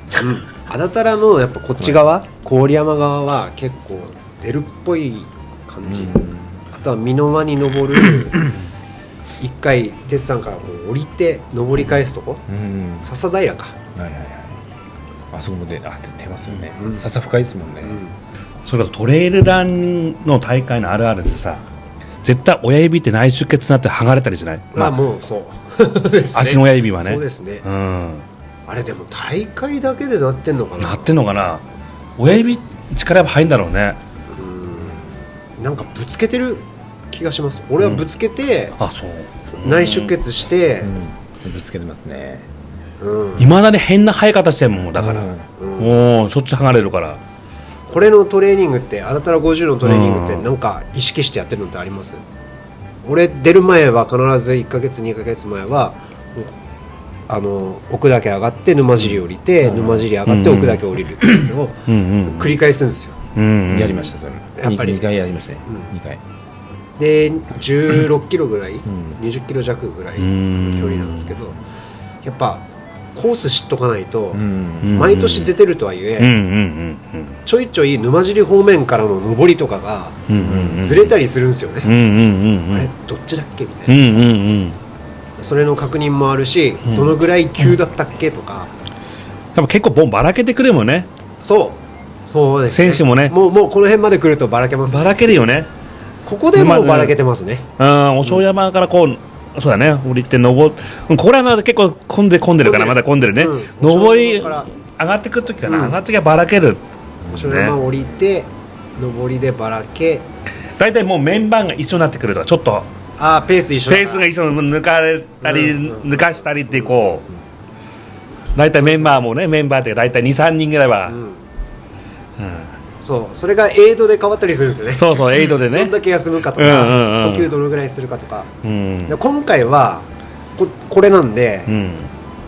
ううん、あだたらのやっぱこっち側、郡山側は結構出るっぽい感じ、あとは美濃輪に登る一回鉄さんからこう降りて登り返すとこうん笹平か、はいはいはいあそこもであ出てますよねうん笹深いですもんねそれこそトレイルランの大会のあるあるでさ絶対親指って内出血になって剥がれたりしない、まあもうそう ですね足の親指はねそうですね、うんあれでも大会だけでなってんのかななってんのかな親指力やっぱ入るんだろうねなんかぶつけてる気がします俺はぶつけて、あそう内出血してうんぶつけてますねうん、いまだに変な生え方してんもんだから、もうしょっちゅう剥がれるからこれのトレーニングってあなたの50のトレーニングってうんなんか意識してやってるのってあります俺出る前は必ず1ヶ月2ヶ月前はもうあの奥だけ上がって沼尻降りて、沼尻上がって奥だけ降りるってやつをうんうん繰り返すんですようんうんやりましたそれやっぱりに二回やりましたねうん二回で16キロぐらい、20キロ弱ぐらいんの距離なんですけどやっぱコース知っとかないと、うん毎年出てるとはいえ、うんうんうんちょいちょい沼尻方面からの上りとかがうんうんうんずれたりするんですよね、うんうんうんうんあれどっちだっけみたいなう、んうんうんそれの確認もあるし、どのぐらい急だったっけとか、やっぱ結構ボンばらけてくるもんねそうそうです、選手もねもうもうこの辺まで来るとばらけますばらけるよねここでもうばらけてますね、うんお正山からこう、そうだね降りて登うんこれはまだ結構混んで混んでるからまだ混んでるね、うん上りお正山から上がってくるときかな、うん上がってきはばらける城山降りて上りでばらけ大体もうメンバーが一緒になってくるとかちょっとああペース一緒だペースが一緒に抜かれたり、うん抜かしたりってこう大体メンバーもねメンバーって大体23人ぐらいは、うんそうそれがエイドで変わったりするんですよねそうそうエイドでどんねだけ休むかとうんうんか、うん呼吸どのぐらいするかとか、うんで今回はここれなんで、うん、